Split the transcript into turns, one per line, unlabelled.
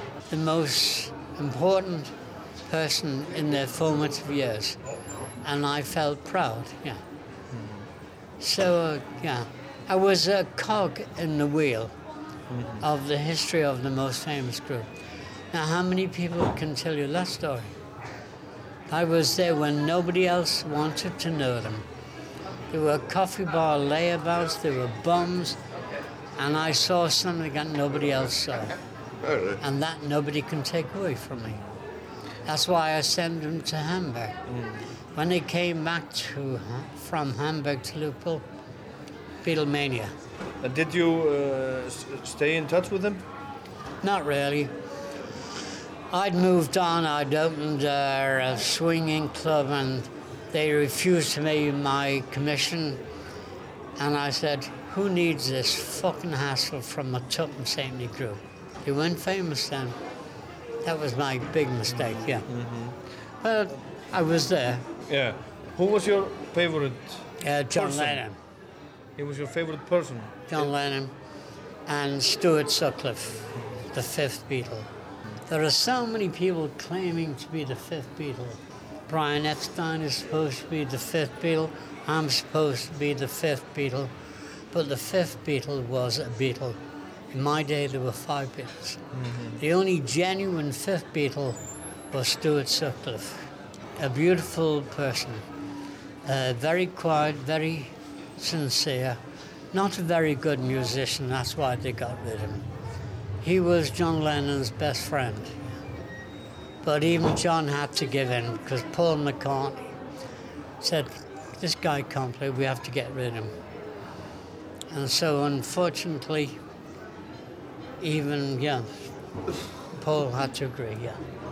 the most important person in their formative years, and I felt proud. Yeah. So, uh, yeah, I was a cog in the wheel of the history of the most famous group. Now, how many people can tell you that story? I was there when nobody else wanted to know them. There were coffee bar layabouts, there were bums, and I saw something that nobody else saw. And that nobody can take away from me. That's why I sent them to Hamburg. When they came back to, from Hamburg to Liverpool, Beatlemania.
And did you uh, stay in touch with them?
Not really. I'd moved on. I'd opened uh, a swinging club, and they refused to pay my commission. And I said, "Who needs this fucking hassle from a Tupper Saintly group?" They weren't famous then. That was my big mistake. Yeah. But I was there.
Yeah. Who was your favorite
Uh, John
person?
Lennon.
He was your favorite person?
John Lennon, and Stuart Sutcliffe, the fifth Beatle. There are so many people claiming to be the fifth Beatle. Brian Epstein is supposed to be the fifth Beatle. I'm supposed to be the fifth Beatle. But the fifth Beatle was a Beatle. In my day, there were five Beatles. The only genuine fifth Beatle was Stuart Sutcliffe, a beautiful person, uh, very quiet, very sincere, not a very good musician, that's why they got rid of him. He was John Lennon's best friend. But even John had to give in because Paul McCartney said, This guy can't play, we have to get rid of him. And so, unfortunately, even, yeah, Paul had to agree, yeah.